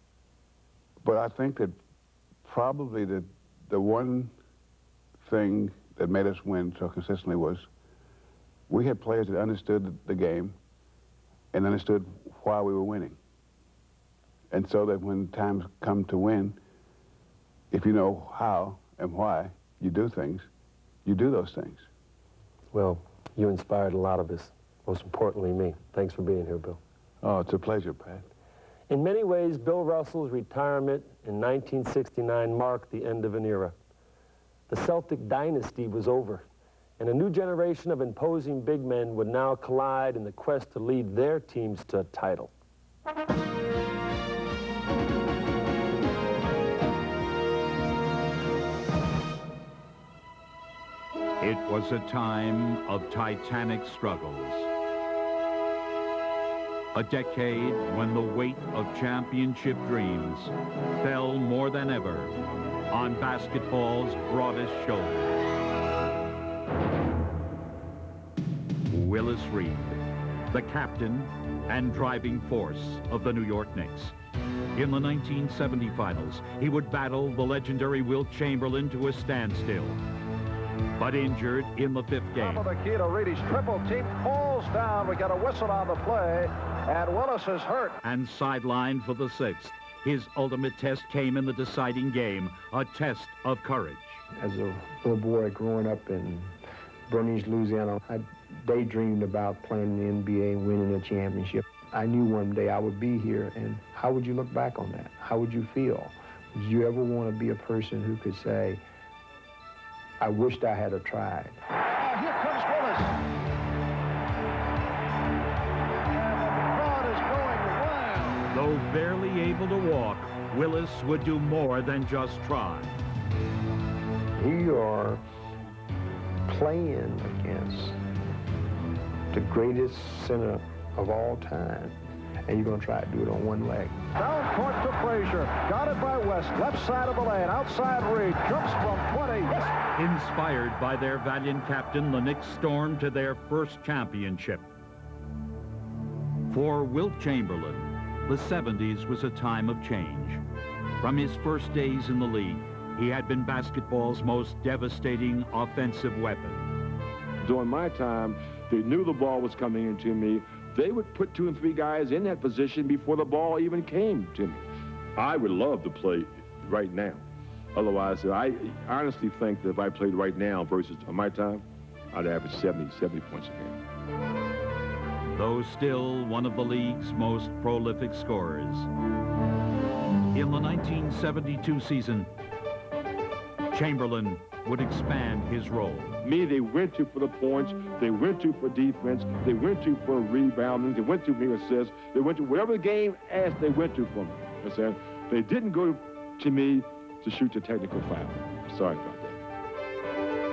but I think that probably the the one thing that made us win so consistently was we had players that understood the game and understood why we were winning. And so that when times come to win, if you know how and why you do things, you do those things. Well, you inspired a lot of us, most importantly me. Thanks for being here, Bill. Oh, it's a pleasure, Pat. In many ways, Bill Russell's retirement in 1969 marked the end of an era. The Celtic dynasty was over, and a new generation of imposing big men would now collide in the quest to lead their teams to a title. It was a time of titanic struggles. A decade when the weight of championship dreams fell more than ever on basketball's broadest shoulders. Willis Reed, the captain and driving force of the New York Knicks. In the 1970 finals, he would battle the legendary Wilt Chamberlain to a standstill but injured in the fifth game. Top of the key to Reedy's triple team falls down. We got a whistle on the play, and Willis is hurt. And sidelined for the sixth. His ultimate test came in the deciding game, a test of courage. As a little boy growing up in Bernice, Louisiana, I daydreamed about playing in the NBA and winning a championship. I knew one day I would be here, and how would you look back on that? How would you feel? Would you ever want to be a person who could say, I wished I had a tried. Uh, Though barely able to walk, Willis would do more than just try. You are playing against the greatest center of all time and you're going to try to do it on one leg. Down court to Frazier. Got it by West. Left side of the lane. Outside Reed. Jumps from 20. Inspired by their valiant captain, the Knicks stormed to their first championship. For Wilt Chamberlain, the 70s was a time of change. From his first days in the league, he had been basketball's most devastating offensive weapon. During my time, they knew the ball was coming into me they would put two and three guys in that position before the ball even came to me. I would love to play right now. Otherwise, I honestly think that if I played right now versus my time, I'd average 70, 70 points a game. Though still one of the league's most prolific scorers. In the 1972 season, Chamberlain would expand his role. Me, they went to for the points, they went to for defense, they went to for rebounding, they went to me assists, they went to whatever the game asked, they went to for me. Understand? They didn't go to me to shoot the technical foul. Sorry.